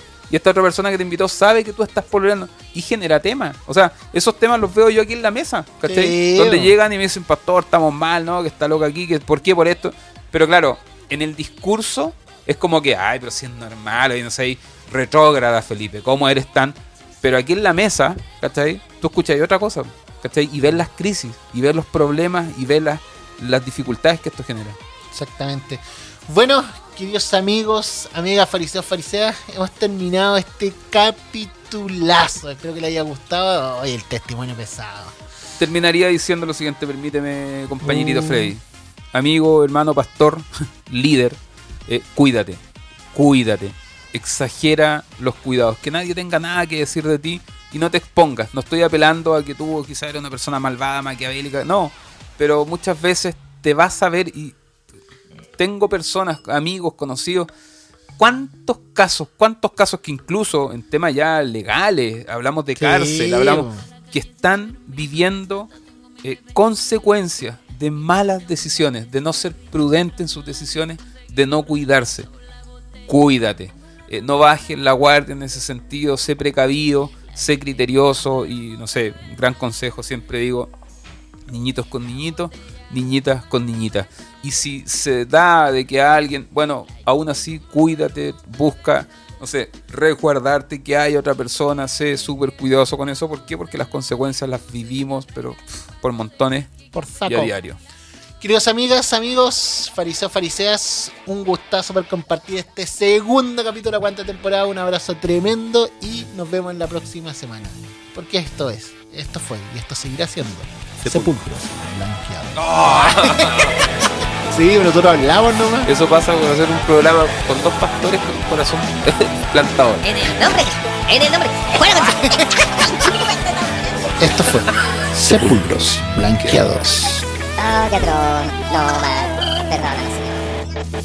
Y esta otra persona que te invitó sabe que tú estás pololeando y genera temas. O sea, esos temas los veo yo aquí en la mesa, ¿cachai? Sí, Donde bo. llegan y me dicen, pastor, estamos mal, ¿no? Que está loca aquí, que ¿por qué? Por esto. Pero claro, en el discurso es como que, ay, pero si es normal, oye, no sé, y retrógrada, Felipe, ¿cómo eres tan...? Pero aquí en la mesa, ¿cachai? Tú escuchas y otra cosa, ¿cachai? Y ves las crisis, y ves los problemas, y ves las, las dificultades que esto genera. Exactamente. Bueno, queridos amigos, amigas fariseos, fariseas, hemos terminado este capitulazo. Espero que les haya gustado. Oye, el testimonio pesado. Terminaría diciendo lo siguiente, permíteme, compañerito Mm. Freddy. Amigo, hermano, pastor, líder, eh, cuídate, cuídate. Exagera los cuidados, que nadie tenga nada que decir de ti y no te expongas. No estoy apelando a que tú quizás eres una persona malvada, maquiavélica, no, pero muchas veces te vas a ver y tengo personas, amigos, conocidos, cuántos casos, cuántos casos que incluso en temas ya legales, hablamos de Sí, cárcel, hablamos bo. que están viviendo eh, consecuencias de malas decisiones, de no ser prudente en sus decisiones, de no cuidarse. Cuídate, eh, no bajes la guardia en ese sentido, sé precavido, sé criterioso y no sé, un gran consejo siempre digo, niñitos con niñitos, niñitas con niñitas. Y si se da de que alguien, bueno, aún así cuídate, busca, no sé, resguardarte que hay otra persona, sé súper cuidadoso con eso. ¿Por qué? Porque las consecuencias las vivimos, pero pff, por montones Por y a saco. diario. Queridos amigas, amigos, fariseos, fariseas, un gustazo por compartir este segundo capítulo de la cuarta temporada. Un abrazo tremendo y nos vemos en la próxima semana. Porque esto es, esto fue y esto seguirá siendo Sepulcros Blanqueados. Ah. sí, pero nosotros hablamos nomás. Eso pasa por hacer un programa con dos pastores con un corazón plantador. En el nombre, en el nombre. Fuera con Esto fue Sepulcros Blanqueados. Ah, Oh, catrón. No, va. Perdónalo,